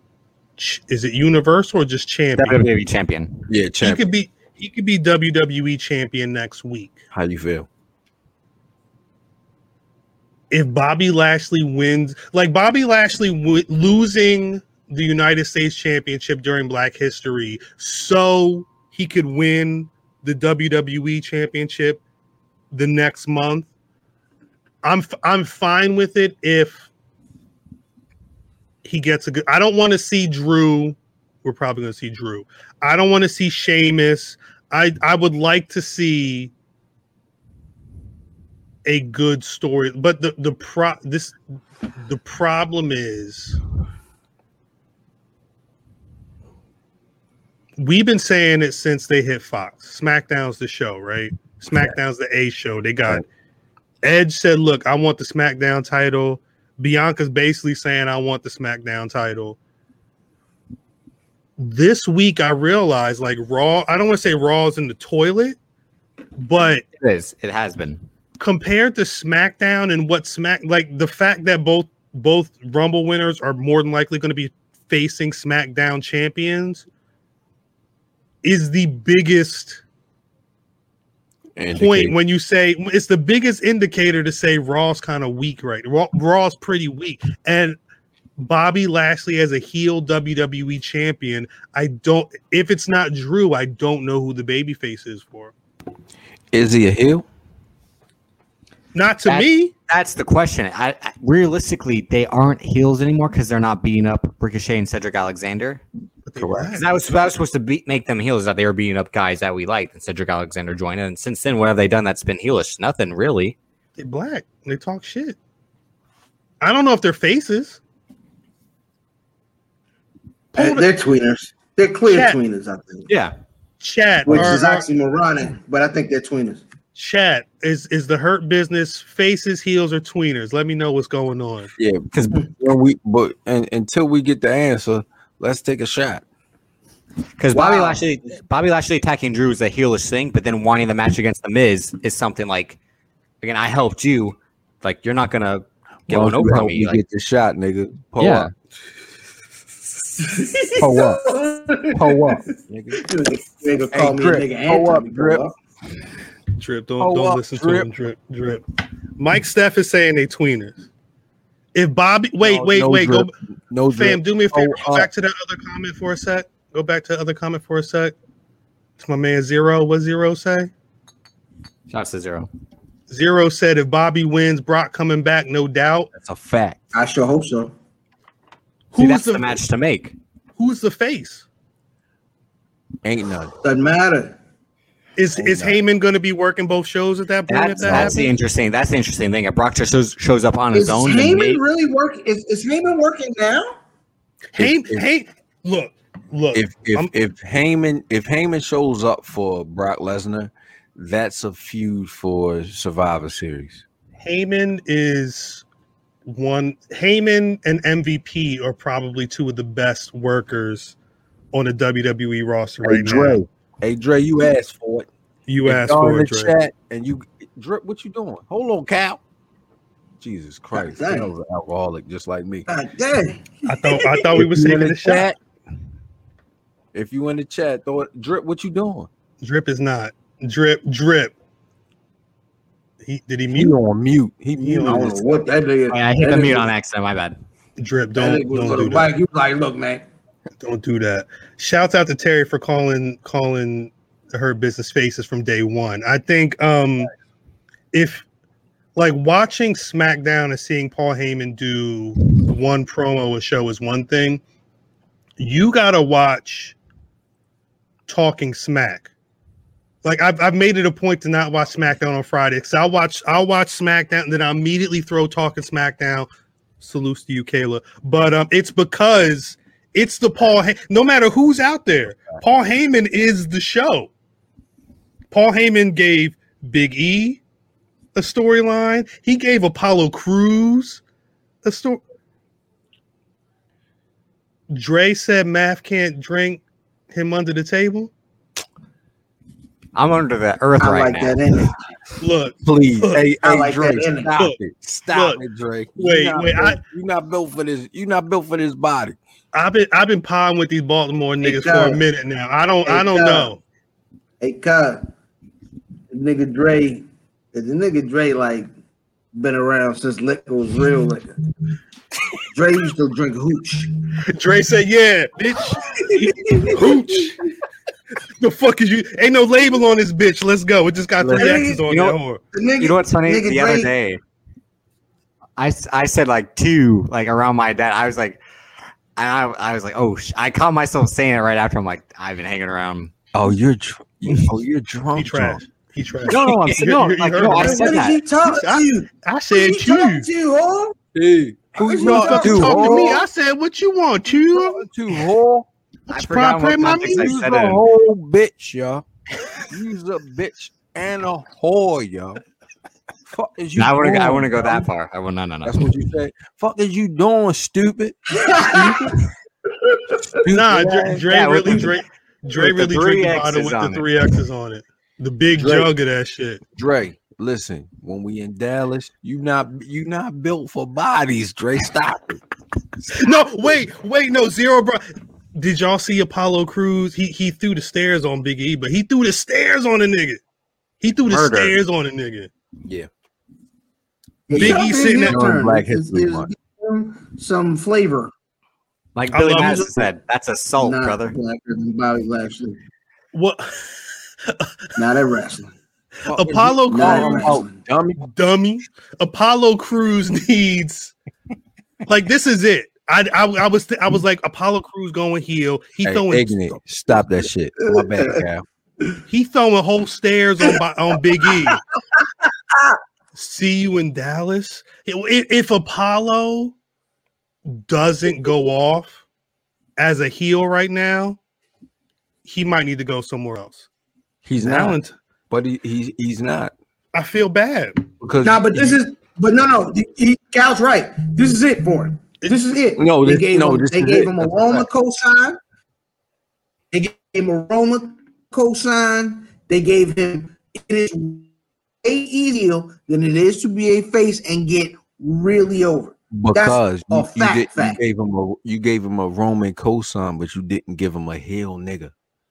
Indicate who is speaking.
Speaker 1: ch- is it universal or just champion?
Speaker 2: WWE champion.
Speaker 3: Yeah,
Speaker 1: He
Speaker 3: champ.
Speaker 1: could be he could be WWE champion next week.
Speaker 3: How you feel?
Speaker 1: If Bobby Lashley wins, like Bobby Lashley w- losing the United States Championship during Black History, so he could win the WWE Championship the next month. I'm f- I'm fine with it if he gets a good. I don't want to see Drew. We're probably going to see Drew. I don't want to see Sheamus. I I would like to see a good story, but the the pro this the problem is we've been saying it since they hit Fox. SmackDown's the show, right? SmackDown's the A show. They got Edge said, "Look, I want the SmackDown title." Bianca's basically saying, "I want the SmackDown title." This week, I realized like Raw. I don't want to say Raw's in the toilet, but
Speaker 2: It is. It has been.
Speaker 1: compared to SmackDown and what Smack like the fact that both both Rumble winners are more than likely going to be facing SmackDown champions is the biggest point when you say it's the biggest indicator to say Raw's kind of weak, right? Raw, Raw's pretty weak, and Bobby Lashley as a heel WWE champion. I don't. If it's not Drew, I don't know who the babyface is for.
Speaker 3: Is he a heel?
Speaker 1: Not to
Speaker 2: That-
Speaker 1: me.
Speaker 2: That's the question. I, I, realistically, they aren't heels anymore because they're not beating up Ricochet and Cedric Alexander.
Speaker 1: but they
Speaker 3: correct.
Speaker 1: laugh.
Speaker 2: Because that was that was supposed to be, make them heels that they were beating up guys that we liked, and Cedric Alexander joined. And since then, what have they done that's been heelish? Nothing really.
Speaker 1: They black. They talk shit. I don't know if they're faces.
Speaker 4: Uh,
Speaker 1: Pull
Speaker 4: They're
Speaker 1: the
Speaker 4: tweeners. They're clear
Speaker 1: Chat.
Speaker 4: tweeners, I think.
Speaker 2: Yeah.
Speaker 1: chat.
Speaker 4: Which
Speaker 1: or-
Speaker 4: is
Speaker 1: or-
Speaker 4: oxymoronic, but I think they're tweeners.
Speaker 1: chat. Is is the hurt business faces, heels, or tweeners? Let me know what's going on.
Speaker 3: Yeah,
Speaker 2: Because
Speaker 3: when we but and, until we get the answer, let's take a shot.
Speaker 2: Because Bobby
Speaker 4: Wow.
Speaker 2: Lashley, Bobby Lashley attacking Drew is a heelish thing, but then wanting the match against the Miz is something like, again, I helped you, like you're not gonna get
Speaker 3: Why
Speaker 2: one
Speaker 3: don't
Speaker 2: over
Speaker 3: you
Speaker 2: on
Speaker 3: help
Speaker 2: me.
Speaker 3: me
Speaker 2: Like,
Speaker 3: get the shot, nigga. Pull
Speaker 2: Yeah.
Speaker 3: up. Pull up. Pull up, nigga.
Speaker 4: Nigga
Speaker 3: Hey,
Speaker 4: call me a
Speaker 3: Drip,
Speaker 4: nigga
Speaker 3: pull
Speaker 4: and tell
Speaker 3: up,
Speaker 4: me to
Speaker 3: Drip.
Speaker 4: pull up.
Speaker 1: Drip, don't
Speaker 3: Oh,
Speaker 1: don't
Speaker 3: well,
Speaker 1: listen to
Speaker 3: drip.
Speaker 1: him. Drip, drip. Mike Steph is saying they tweeners. If Bobby, wait,
Speaker 3: No-
Speaker 1: wait,
Speaker 3: no
Speaker 1: wait,
Speaker 3: drip.
Speaker 1: go,
Speaker 3: No
Speaker 1: fam,
Speaker 3: drip.
Speaker 1: do me a favor.
Speaker 3: Oh,
Speaker 1: go
Speaker 3: uh,
Speaker 1: back to that other comment for a sec. Go back to the other comment for a sec. To my man Zero, what Zero say?
Speaker 2: shots to zero.
Speaker 1: Zero said, if Bobby wins, Brock coming back, no doubt.
Speaker 2: That's a fact.
Speaker 4: I sure hope so.
Speaker 2: See,
Speaker 1: Who's
Speaker 2: that's
Speaker 1: the,
Speaker 2: the match to make.
Speaker 1: Who's the face?
Speaker 3: Ain't none.
Speaker 4: Doesn't matter.
Speaker 3: Oh,
Speaker 1: Is is Heyman going to be working both shows at that point?
Speaker 2: That's,
Speaker 1: if that
Speaker 2: that's the
Speaker 1: happens?
Speaker 2: interesting. That's the interesting thing. If Brock just shows, shows up on
Speaker 4: Is
Speaker 2: his own, then
Speaker 4: Heyman
Speaker 2: maybe-
Speaker 4: really working? Is, is Heyman working now?
Speaker 1: Hey,
Speaker 3: If-
Speaker 1: hey, look, look.
Speaker 3: If if
Speaker 1: I'm-
Speaker 3: if Heyman if Heyman shows up for Brock Lesnar, that's a feud for Survivor Series.
Speaker 1: Heyman is one. Heyman and MVP are probably two of the best workers on the WWE roster right now.
Speaker 3: Hey Dre, you asked for it.
Speaker 1: You
Speaker 3: If
Speaker 1: asked
Speaker 3: y'all
Speaker 1: for
Speaker 3: in
Speaker 1: it,
Speaker 3: the
Speaker 1: Dre.
Speaker 3: chat and you Drip, what you doing? Hold on, Cal. Jesus Christ.
Speaker 4: dang.
Speaker 3: That was an alcoholic just like me.
Speaker 4: God dang.
Speaker 1: I thought I thought we
Speaker 3: If
Speaker 1: were
Speaker 3: you in
Speaker 1: taking
Speaker 3: the
Speaker 1: a shot.
Speaker 3: If you in the chat, throw it drip, what you doing?
Speaker 1: Drip is not drip. Drip. He did he
Speaker 3: He
Speaker 1: mute
Speaker 3: on mute. He
Speaker 4: I
Speaker 3: muted.
Speaker 4: don't know what that nigga.
Speaker 2: Oh, yeah, I hit
Speaker 4: that
Speaker 2: the
Speaker 4: nigga-
Speaker 2: mute on accident. My bad.
Speaker 1: drip?
Speaker 4: That
Speaker 1: Don't
Speaker 4: nigga was
Speaker 1: don't
Speaker 4: with
Speaker 1: do
Speaker 4: a
Speaker 1: that.
Speaker 4: bike. He was like, look, man.
Speaker 1: Don't do that. Shouts out to Terry for calling calling her business faces from day one. I think um if like watching SmackDown and seeing Paul Heyman do one promo a show is one thing. You gotta watch talking smack. Like I've, I've made it a point to not watch SmackDown on Friday because I'll watch I'll watch SmackDown and then I immediately throw talking SmackDown. Salutes to you, Kayla. But um, it's because it's the Paul. Hey- no matter who's out there, Paul Heyman is the show. Paul Heyman gave Big E a storyline. He gave Apollo Cruz a story. Dre said Math can't drink him under the table.
Speaker 2: I'm under the earth
Speaker 4: I
Speaker 2: right
Speaker 4: like
Speaker 2: now.
Speaker 4: that ending.
Speaker 1: Look,
Speaker 3: Please, hey,
Speaker 4: I
Speaker 3: hey,
Speaker 4: like that
Speaker 3: Drake,
Speaker 4: ending.
Speaker 3: stop
Speaker 1: Look,
Speaker 3: it, stop
Speaker 1: look.
Speaker 3: it, Drake.
Speaker 1: Wait,
Speaker 3: you're not,
Speaker 1: wait,
Speaker 3: built,
Speaker 1: I-
Speaker 3: you're not built for this. You're not built for this body.
Speaker 1: I've been I've been pawing with these Baltimore niggas for a
Speaker 4: does.
Speaker 1: minute now. I don't I
Speaker 4: It
Speaker 1: don't
Speaker 4: does.
Speaker 1: know.
Speaker 4: Hey, cuz, nigga Dre, the nigga Dre, like, been around since liquor was real liquor. Dre used to drink hooch.
Speaker 1: Dre said, "Yeah, bitch, hooch." the fuck is you? Ain't no label on this bitch. Let's go. It just got three
Speaker 4: Listen,
Speaker 1: X's on
Speaker 2: you know-
Speaker 1: it. Don't worry.
Speaker 4: The nigga,
Speaker 2: You know what's funny?
Speaker 4: Nigga
Speaker 2: The other
Speaker 4: Dre-
Speaker 2: day, I, s- I said like two, like around my dad. I was like, and I, I was like, oh, sh-. I caught myself saying it right after. I'm like, I've been hanging around.
Speaker 3: Oh, you're, dr- oh, you're drunk.
Speaker 1: He
Speaker 3: drunk.
Speaker 1: trash. He trash.
Speaker 2: No, no, I'm saying, no,
Speaker 1: You- you
Speaker 2: like,
Speaker 1: heard
Speaker 2: no,
Speaker 1: me,
Speaker 2: I
Speaker 1: right?
Speaker 4: What
Speaker 2: said
Speaker 4: did
Speaker 2: that.
Speaker 4: he talk to you?
Speaker 1: I said
Speaker 4: Did he talk
Speaker 1: two.
Speaker 4: to you, huh?
Speaker 3: Hey,
Speaker 4: Who
Speaker 3: who's
Speaker 4: you
Speaker 3: not
Speaker 4: talking
Speaker 3: too
Speaker 4: to?
Speaker 1: Talk to me.
Speaker 2: oh.
Speaker 3: whole?
Speaker 1: I said, "What you want, two?
Speaker 3: Too whole?
Speaker 2: I
Speaker 1: Just
Speaker 2: forgot
Speaker 1: play
Speaker 2: what
Speaker 1: my
Speaker 2: context I
Speaker 3: You's
Speaker 2: said
Speaker 3: a
Speaker 2: it. in.
Speaker 3: whole bitch, y'all. You's a bitch and a whore, y'all. Fuck is you?
Speaker 2: No, I wouldn't. go- I
Speaker 3: doing,
Speaker 2: wouldn't go
Speaker 3: y'all?
Speaker 2: that far. I would no, no, no.
Speaker 3: That's what you say. Fuck is you doing, stupid? Stupid
Speaker 1: Nah, Dre,
Speaker 3: ass.
Speaker 1: Dre
Speaker 2: Yeah, with
Speaker 1: really,
Speaker 2: the-
Speaker 1: Dre, Dre
Speaker 2: with
Speaker 1: really
Speaker 2: the three
Speaker 1: drinking bottle
Speaker 2: X's
Speaker 1: with the
Speaker 2: on it.
Speaker 1: three X's on it. The big
Speaker 3: Dre-
Speaker 1: jug of that shit.
Speaker 3: Dre, listen. When we in Dallas, you not you not built for bodies, Dre. Stop. it.
Speaker 1: No, wait, wait, no, zero, bro. Did y'all see Apollo Cruz? He he threw the stairs on Big E, but he threw the stairs on a nigga. He threw the
Speaker 2: Murder.
Speaker 1: stairs on a nigga.
Speaker 3: Yeah.
Speaker 1: Big E sitting there-
Speaker 3: During Black
Speaker 4: It's-
Speaker 3: History
Speaker 4: it's
Speaker 3: Month.
Speaker 4: giving him Some flavor,
Speaker 2: Like
Speaker 1: I
Speaker 2: Billy
Speaker 1: love-
Speaker 2: Madison said, that's assault,
Speaker 4: not
Speaker 2: Oh, brother.
Speaker 4: blacker than Bobby Lashley.
Speaker 1: What
Speaker 4: Not at wrestling.
Speaker 3: Fuck is
Speaker 1: Apollo
Speaker 3: you-
Speaker 4: Nah, I'm
Speaker 1: Cruz,
Speaker 4: out.
Speaker 3: Oh, dummy.
Speaker 1: dummy. Apollo Cruz needs like this is it. I I, I was I was like Apollo Cruz going heel. He
Speaker 3: Hey,
Speaker 1: throwing
Speaker 3: ignorant. Stop that shit. My bad, Cal.
Speaker 1: he throwing whole stairs on Bo- on Big E. see you in Dallas. If, if Apollo doesn't go off as a heel right now, he might need to go somewhere else.
Speaker 3: He's not,
Speaker 1: Talent.
Speaker 3: but he, he's he's not
Speaker 1: I feel bad.
Speaker 3: because
Speaker 4: Nah, but this is but no no he, he Cal's right. This is it for him. This is it.
Speaker 3: No,
Speaker 4: they
Speaker 3: this-
Speaker 4: gave
Speaker 3: no,
Speaker 4: him
Speaker 3: this
Speaker 4: they
Speaker 3: is
Speaker 4: gave
Speaker 3: it.
Speaker 4: him a
Speaker 3: That's a
Speaker 4: Roma
Speaker 3: fact.
Speaker 4: cosign. They gave him a Roma cosign. They gave him it is way easier than it is to be a face and get really over.
Speaker 3: because
Speaker 4: a
Speaker 3: you, you
Speaker 4: fact,
Speaker 3: did- you
Speaker 4: fact.
Speaker 3: gave him a you gave him a Roman cosign, but you didn't give him a heel nigga.